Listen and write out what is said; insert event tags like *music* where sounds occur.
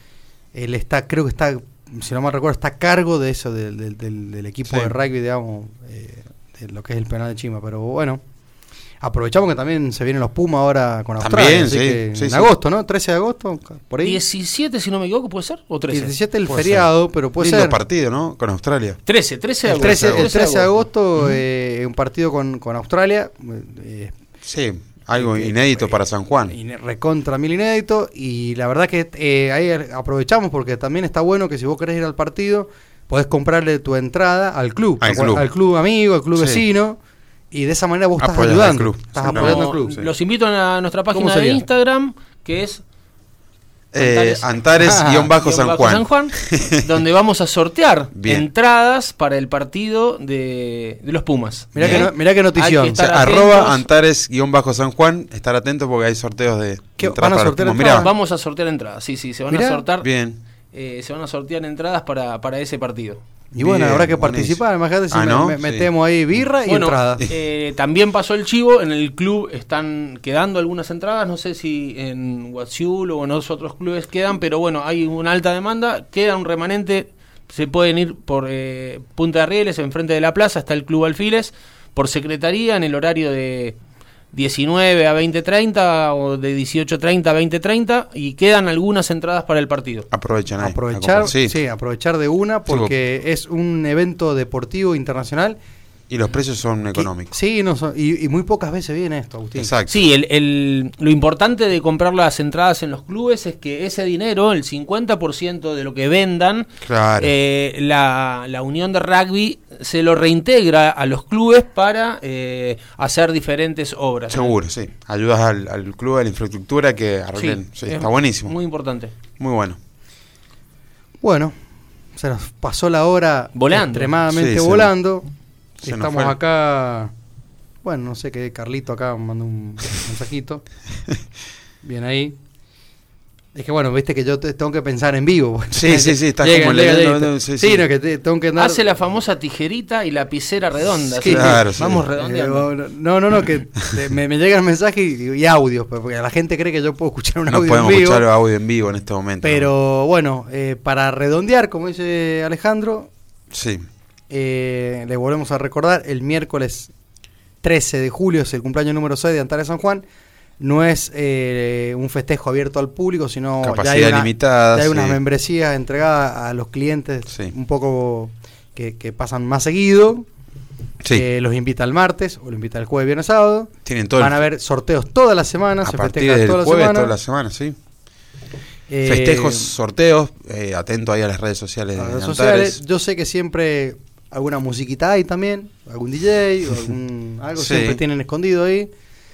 él está, creo que está, si no mal recuerdo, está a cargo de eso, del, del- del- del equipo Sí. de rugby, digamos, eh, de lo que es el penal de Chima, pero bueno. Aprovechamos que también se vienen los Pumas ahora con También, Australia, así sí, que sí, en sí. agosto, ¿no? 13 de agosto, por ahí. 17, si no me equivoco, ¿puede ser? ¿O 13? 17 el Puede feriado, pero puede Lindo ser. partido, ¿no? Con Australia. 13, 13 de El agosto. 13, el 13 13 de agosto, eh, un partido con, con Australia. eh, Sí, Algo que- inédito para San Juan. Y recontra mil inédito. Y la verdad que eh, ahí aprovechamos porque también está bueno que si vos querés ir al partido, podés comprarle tu entrada al club. Al Acu- club. amigo, al club Sí. vecino. Y de esa manera vos estás Apoyás al ayudando. club. Estás Sí, no. apoyando al No, club. sí. Los invito a nuestra página de sería? Instagram, que es Eh, *laughs* Ah, Antares-San guión bajo Juan. *laughs* San Juan, donde vamos a sortear Bien. entradas para el partido de, de los Pumas. Mirá, que Bien. no- mirá qué notición. Hay que O sea, estar atentos. arroba Antares-San Juan. Estar atento porque hay sorteos de. ¿Qué, entradas van a para sortear Pumas. entradas? Mirá, Vamos a sortear entradas, sí, sí, se van Mirá. a sortear, Bien. eh, se van a sortear entradas para, para ese partido. Y bueno, Bien, habrá que buenísimo. participar. Imagínate si Ah, me- ¿no? me- Sí. metemos ahí birra y Bueno, entrada. *laughs* eh, también pasó el chivo, en el club están quedando algunas entradas, no sé si en Guaziul o en los otros clubes quedan, pero bueno, hay una alta demanda, queda un remanente, se pueden ir por eh, Punta de Rieles, enfrente de la plaza, está el Club Alfiles, por secretaría en el horario de 19 a 20.30 o de 18.30 a 20.30 y quedan algunas entradas para el partido. Aprovechan ahí. aprovechar, a comprar. sí. Sí. aprovechar de una porque es un evento deportivo internacional. Y los precios son que- económicos. sí, no son- y, y muy pocas veces viene esto, Agustín. Exacto. Sí, el, el- lo importante de comprar las entradas en los clubes es que ese dinero, el 50% de lo que vendan, Claro. eh, la, la unión de rugby se lo reintegra a los clubes para eh, hacer diferentes obras. Seguro, sí. Ayudas al, al club, a la infraestructura que Sí, arreglen. Sí, es está buenísimo. Muy Muy, importante. bueno. Bueno, se nos pasó la hora Volando. extremadamente Sí, se volando. se nos Estamos fue. acá. Bueno, no sé qué, Carlito acá mandó un *laughs* mensajito. Bien ahí. Es que bueno, viste que yo te- tengo que pensar en vivo. *laughs* Sí, sí, sí, estás Llegan, como llegan, leyendo, llegan. no, sí, Sí, sí. no, que te- tengo que andar. Hace la famosa tijerita y lapicera redonda. Sí, ¿sí? claro, sí. Vamos Eh, redondeando. Eh, no, no, no, que te- me, me llegan mensajes y, y audios, pues, porque la gente cree que yo puedo escuchar un No audio en podemos vivo. escuchar los audio en vivo en este momento. Pero bueno, eh, para redondear, como dice Alejandro, ¿no? Sí. eh, le volvemos a recordar, el miércoles 13 de julio es el cumpleaños número 6 de Antares San Juan. No es eh, un festejo abierto al público, sino Capacidad ya hay, una- limitada, ya hay sí. unas membresías entregadas a los clientes Sí. un poco que, que pasan más seguido. Sí. Eh, los invita el martes o los invita el jueves, viernes, sábado. Tienen todo el- Van a haber sorteos todas las semanas, a se partir festejan del todas las jueves, toda la semanas. semana, sí. Eh, Festejos, sorteos, eh, atento ahí a las redes sociales las de redes Antares. sociales. Yo sé que siempre alguna musiquita hay también, algún DJ *laughs* o algún, algo Sí. siempre tienen escondido ahí.